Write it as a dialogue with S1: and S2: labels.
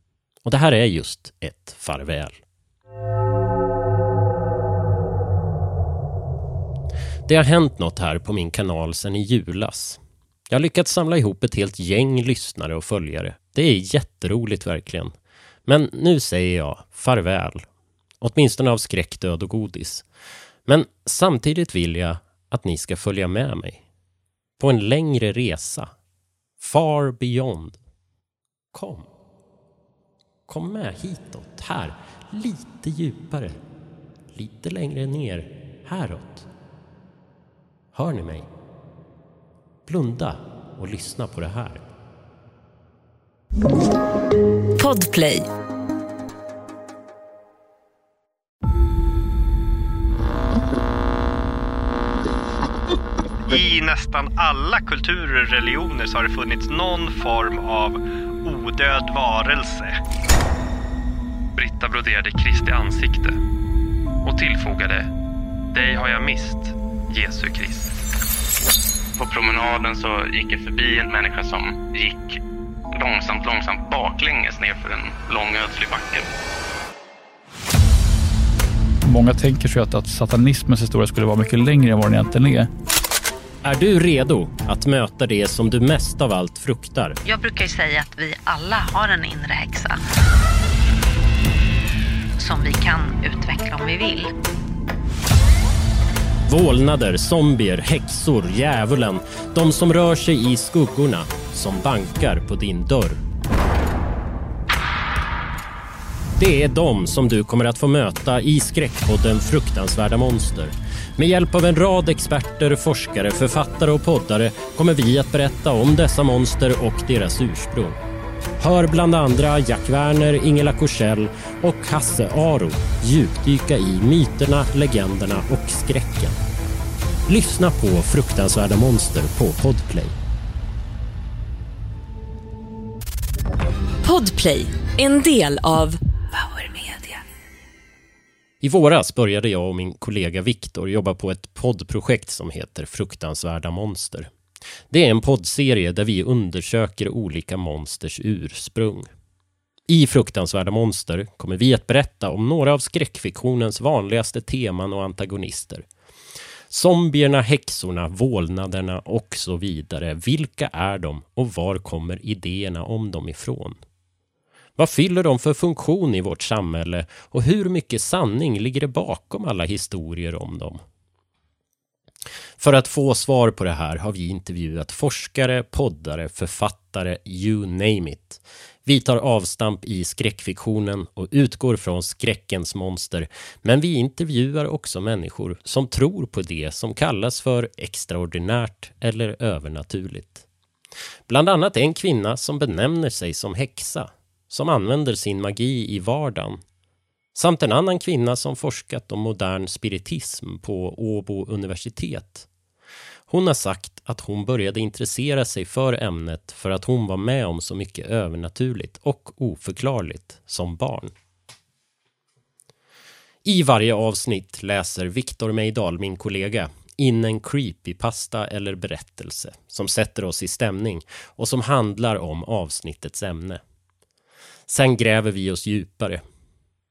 S1: Och det här är just ett farväl. Det har hänt något här på min kanal sedan i julas. Jag har lyckats samla ihop ett helt gäng lyssnare och följare. Det är jätteroligt verkligen. Men nu säger jag farväl. Åtminstone av skräck, död och godis. Men samtidigt vill jag att ni ska följa med mig. På en längre resa. Far beyond. Kom. Kom med hitåt. Här. Lite djupare. Lite längre ner. Häråt. Hör ni mig? Blunda och lyssna på det här.
S2: Podplay.
S3: I nästan alla kulturer och religioner så har det funnits någon form av odöd varelse.
S4: Britta broderade Kristi ansikte och tillfogade Dig har jag mist, Jesu Krist.
S5: På promenaden så gick jag förbi en människa som gick långsamt, långsamt baklänges ner för en lång ödslig backe.
S6: Många tänker sig att, att satanismens historia skulle vara mycket längre än vad den egentligen är.
S1: Är du redo att möta det som du mest av allt fruktar?
S7: Jag brukar ju säga att vi alla har en inre häxa. Som vi kan utveckla om vi vill.
S1: Vålnader, zombier, häxor, djävulen. De som rör sig i skuggorna, som bankar på din dörr. Det är de som du kommer att få möta i skräckpodden Fruktansvärda monster. Med hjälp av en rad experter, forskare, författare och poddare kommer vi att berätta om dessa monster och deras ursprung. Hör bland andra Jack Werner, Ingela Korsell och Hasse Aro djupdyka i myterna, legenderna och skräcken. Lyssna på Fruktansvärda monster på Podplay.
S2: Podplay, en del av
S1: i våras började jag och min kollega Viktor jobba på ett poddprojekt som heter Fruktansvärda monster. Det är en poddserie där vi undersöker olika monsters ursprung. I Fruktansvärda monster kommer vi att berätta om några av skräckfiktionens vanligaste teman och antagonister. Zombierna, häxorna, vålnaderna och så vidare. Vilka är de och var kommer idéerna om dem ifrån? Vad fyller de för funktion i vårt samhälle och hur mycket sanning ligger det bakom alla historier om dem? För att få svar på det här har vi intervjuat forskare, poddare, författare, you name it. Vi tar avstamp i skräckfiktionen och utgår från skräckens monster. Men vi intervjuar också människor som tror på det som kallas för extraordinärt eller övernaturligt. Bland annat en kvinna som benämner sig som häxa, som använder sin magi i vardagen samt en annan kvinna som forskat om modern spiritism på Åbo universitet. Hon har sagt att hon började intressera sig för ämnet för att hon var med om så mycket övernaturligt och oförklarligt som barn. I varje avsnitt läser Viktor Meidal, min kollega, in en creepypasta eller berättelse som sätter oss i stämning och som handlar om avsnittets ämne. Sen gräver vi oss djupare